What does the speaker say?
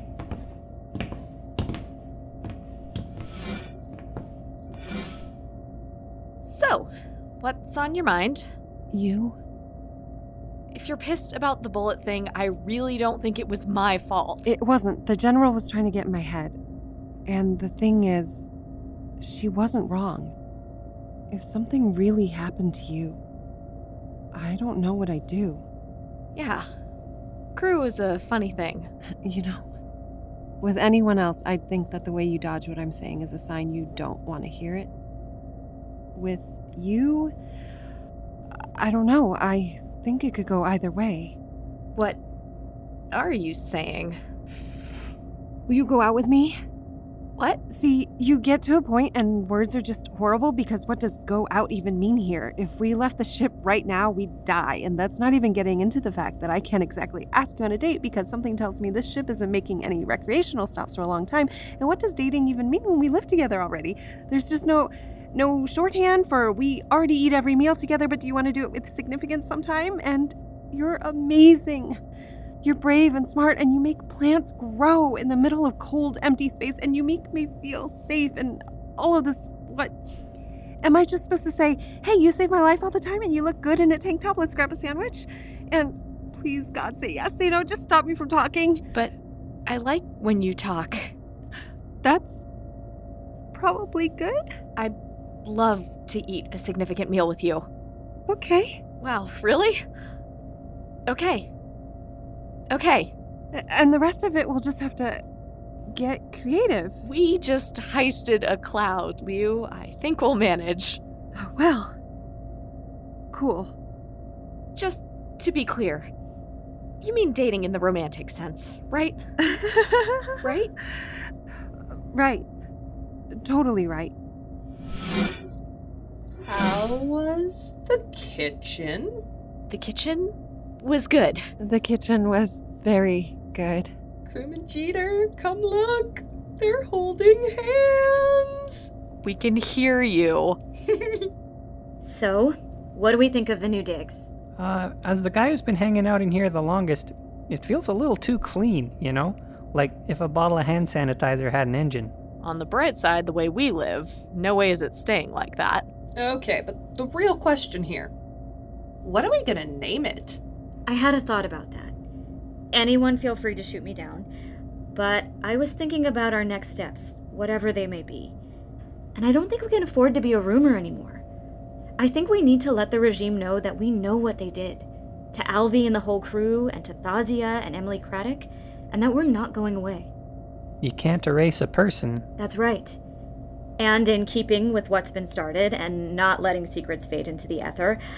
So, what's on your mind? You? If you're pissed about the bullet thing, I really don't think it was my fault. It wasn't. The general was trying to get in my head. And the thing is, she wasn't wrong. If something really happened to you, I don't know what I'd do. Yeah. Crew is a funny thing. You know, With anyone else, I'd think that the way you dodge what I'm saying is a sign you don't want to hear it. With you, I don't know. I think it could go either way. What are you saying? Will you go out with me? What? See, you get to a point and words are just horrible because what does go out even mean here? If we left the ship right now, we'd die. And that's not even getting into the fact that I can't exactly ask you on a date because something tells me this ship isn't making any recreational stops for a long time. And what does dating even mean when we live together already? There's just no no shorthand for we already eat every meal together, but do you want to do it with significance sometime? And you're amazing. You're brave and smart, and you make plants grow in the middle of cold, empty space, and you make me feel safe and all of this. What? Am I just supposed to say, hey, you save my life all the time, and you look good in a tank top? Let's grab a sandwich? And please, God, say yes. You know, just stop me from talking. But I like when you talk. That's probably good. I'd love to eat a significant meal with you. Okay. Wow, really? Okay. Okay. And the rest of it, we'll just have to get creative. We just heisted a cloud, Liu. I think we'll manage. Oh, Well, cool. Just to be clear, you mean dating in the romantic sense, right? right? Right. Totally right. How was the kitchen? The kitchen was good. The kitchen was very good. Crew and Jeter, come look! They're holding hands! We can hear you. So, what do we think of the new digs? Uh, as the guy who's been hanging out in here the longest, it feels a little too clean, you know? Like if a bottle of hand sanitizer had an engine. On the bright side, the way we live, no way is it staying like that. Okay, but the real question here what are we gonna name it? I had a thought about that. Anyone feel free to shoot me down. But I was thinking about our next steps, whatever they may be. And I don't think we can afford to be a rumor anymore. I think we need to let the regime know that we know what they did to Alvi and the whole crew, and to Thazia and Emily Craddock, and that we're not going away. You can't erase a person. That's right. And in keeping with what's been started and not letting secrets fade into the ether,